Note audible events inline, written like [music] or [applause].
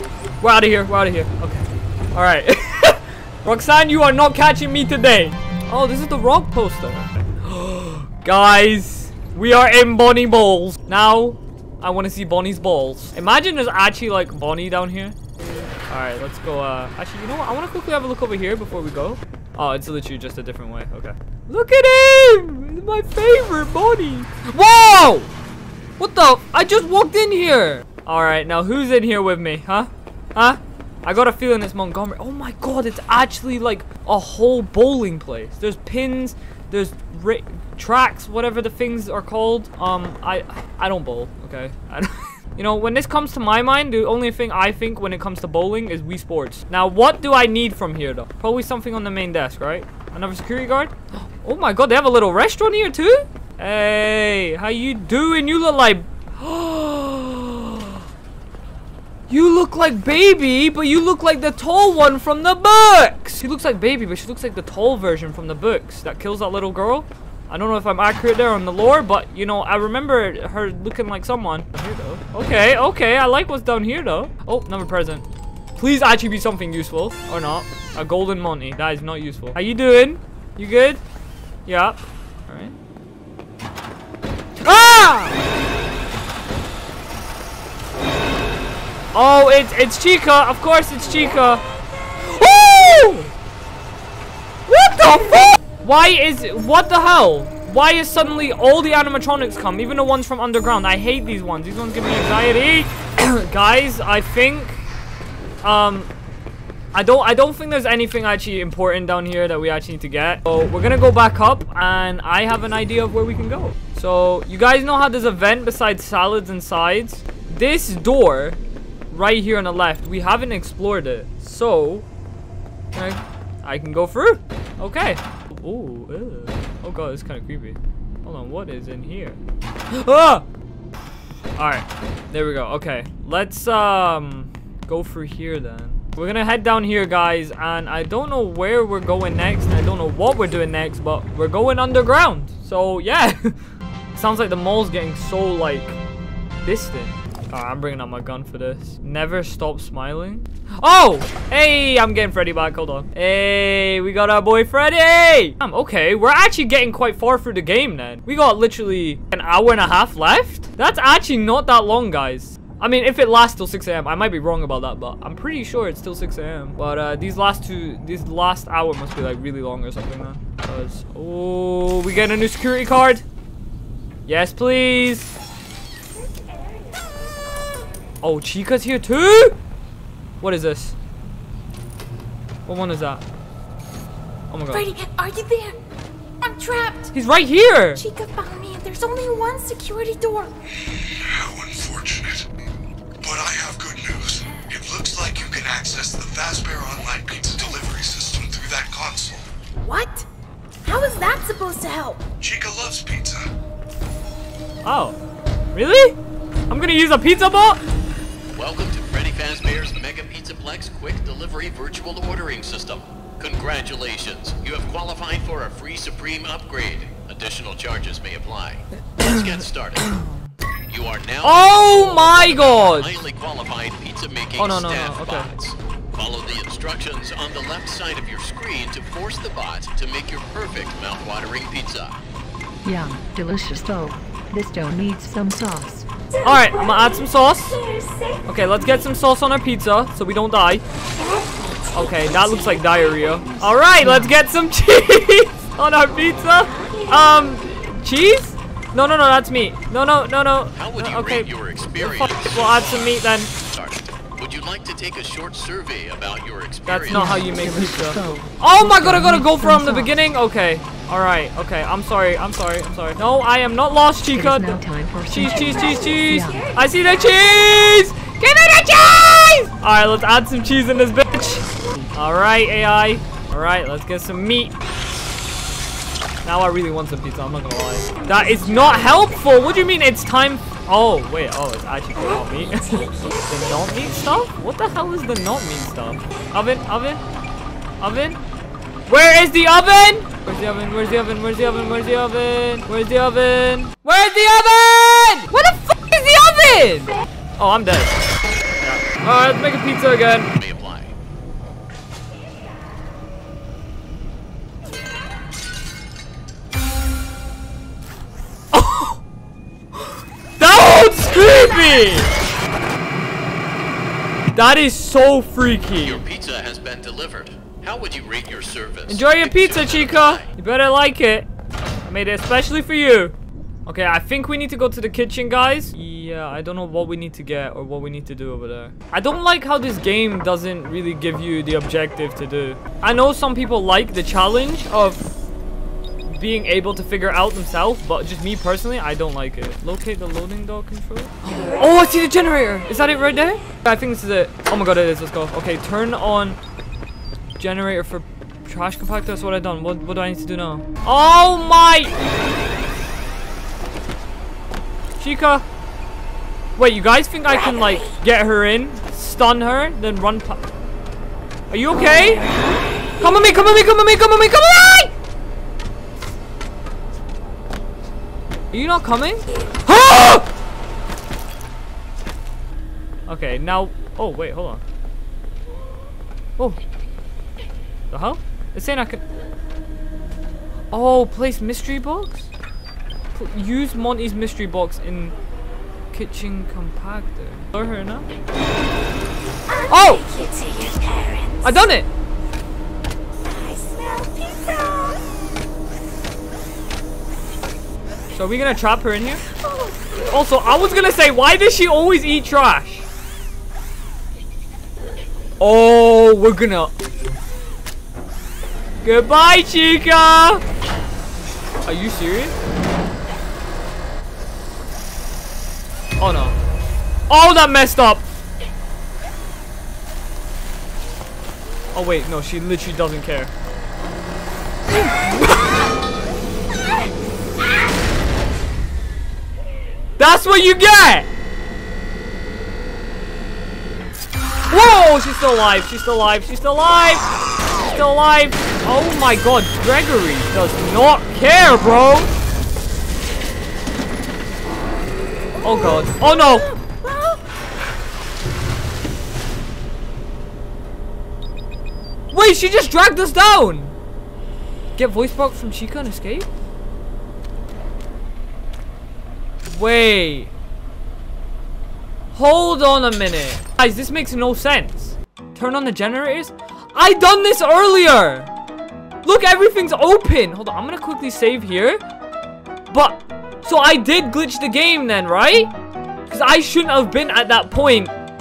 We're out of here, we're out of here. Okay. Alright. [laughs] Roxanne, you are not catching me today. Oh, this is the rock poster. [gasps] Guys, we are in Bonnie Bowls. Now, I want to see Bonnie's balls. Imagine there's actually like Bonnie down here. Alright, let's go. Uh, actually, you know what? I want to quickly have a look over here before we go. Oh, it's literally just a different way. Okay. Look at him! My favorite Bonnie. Whoa! What the? I just walked in here. Alright, now who's in here with me? Huh? Huh? I got a feeling it's Montgomery. Oh my god, it's actually like a whole bowling place. There's pins, there's tracks, whatever the things are called. Um, I I don't bowl, okay? [laughs] you know, when this comes to my mind, the only thing I think when it comes to bowling is Wii Sports. Now, what do I need from here, though? Probably something on the main desk, right? Another security guard? [gasps] Oh my god, they have a little restaurant here, too? Hey, how you doing? You look like... [gasps] You look like baby, but you look like the tall one from the books. She looks like baby, but she looks like the tall version from the books that kills that little girl. I don't know if I'm accurate there on the lore, but you know, I remember her looking like someone. Here though. Okay, okay, I like what's down here though. Oh, number present. Please actually be something useful, or not. A golden money. That is not useful. How you doing? You good? Yeah. Alright. Ah! Oh, it's it's Chica. Of course, it's Chica. Woo! What the fuck? Why is what the hell? Why is suddenly all the animatronics come, even the ones from underground? I hate these ones. These ones give me anxiety. [coughs] Guys, I think um I don't I don't think there's anything actually important down here that we actually need to get. So we're gonna go back up and I have an idea of where we can go. So you guys know how there's a vent besides salads and sides? This door right here on the left. We haven't explored it. So, I, I can go through. Okay. Oh, oh god, it's kind of creepy. Hold on, what is in here? [gasps] ah! Alright, there we go. Okay, let's um go through here then. We're gonna head down here, guys, and I don't know where we're going next, and I don't know what we're doing next, but we're going underground. So, yeah. [laughs] Sounds like the mall's getting so, like, distant. I'm bringing out my gun for this. Never stop smiling. Oh! Hey, I'm getting Freddy back. Hold on. Hey, we got our boy Freddy! Um, okay, we're actually getting quite far through the game then. We got literally an hour and a half left. That's actually not that long, guys. I mean, if it lasts till 6 a.m., I might be wrong about that, but I'm pretty sure it's still 6 a.m. But uh, these last two, this last hour must be like really long or something, man. Because, oh, we get a new security card. Yes, please. Oh, Chica's here too? What is this? What one is that? Oh my god. Freddy, are you there? I'm trapped. He's right here. Chica found me and there's only one security door. How unfortunate. But I have good news. It looks like you can access the Fazbear Online Pizza delivery system through that console. What? How is that supposed to help? Chica loves pizza. Oh. Really? I'm gonna use a pizza bot? Welcome to Freddy Fazbear's Mega Pizzaplex Quick Delivery Virtual Ordering System. Congratulations, you have qualified for a free Supreme upgrade. Additional charges may apply. Let's get started. You are now Oh my god! highly qualified pizza making Oh, no, no, no, staff okay. bots. Follow the instructions on the left side of your screen to force the bot to make your perfect mouth-watering pizza. Yum, delicious though. This dough needs some sauce. Alright, I'm gonna add some sauce. Okay, let's get some sauce on our pizza so we don't die. Okay, that looks like diarrhea. Alright, let's get some [laughs] cheese on our pizza. Um, cheese? No, no, no, that's meat. No, no, no, no. How would you okay. rate your experience? We'll add some meat then. Started. Would you like to take a short survey about your experience? That's not how you make Give us pizza. Oh my god, I gotta go from the beginning? Okay. Alright, okay. I'm sorry, I'm sorry, I'm sorry. No, I am not lost, Chica. now time for Cheese, cheese, cheese, cheese. I see the cheese! Give me the cheese! Alright, let's add some cheese in this bitch. Alright, AI. Alright, let's get some meat. Now I really want some pizza, I'm not gonna lie. That is not helpful! What do you mean it's time? Oh, wait, oh, it's actually not meat. [laughs] the not meat stuff? What the hell is the not meat stuff? Oven, oven, oven? Where is the oven? Where's the oven? Where's the oven? Where's the oven? Where's the oven? Where's the oven? Where's the oven? Where the fuck is the oven? Oh, I'm dead. Yeah. Alright, let's make a pizza again. That is so freaky. Your pizza has been delivered. How would you rate your service? Enjoy your pizza, Chica. out of five. You better like it. I made it especially for you. Okay, I think we need to go to the kitchen, guys. Yeah, I don't know what we need to get or what we need to do over there. I don't like how this game doesn't really give you the objective to do. I know some people like the challenge of being able to figure out themselves, but just me personally, I don't like it. Locate the loading door control. Oh, I see the generator. Is that it right there? I think this is it. Oh my god, it is. Let's go. Okay, turn on generator for trash compactor. That's what I done. What, what do I need to do now? Oh my! Chica. Wait, you guys think I can like get her in, stun her, then run pa- Are you okay? Come on me, come on me, come on me, come on me, come with me! Are you not coming? [gasps] Okay, now. Oh, wait, hold on. Oh. The hell? It's saying I can. Oh, place mystery box? Pl- use Monty's mystery box in kitchen compactor. Lure her now? Oh! You to your parents. I done it! So are we gonna trap her in here? Also, I was gonna say, why does she always eat trash? Oh, we're gonna... Goodbye, Chica! Are you serious? Oh no. Oh, that messed up! Oh wait, no, she literally doesn't care. That's what you get! Whoa, she's still alive, she's still alive, she's still alive! She's still alive! Oh my god, Gregory does not care, bro! Oh god. Oh no! Wait, she just dragged us down! Get voice box from Chica and escape? Wait. Hold on a minute. Guys, this makes no sense. Turn on the generators? I done this earlier! Look, everything's open! Hold on, I'm gonna quickly save here. But, so I did glitch the game then, right? Because I shouldn't have been at that point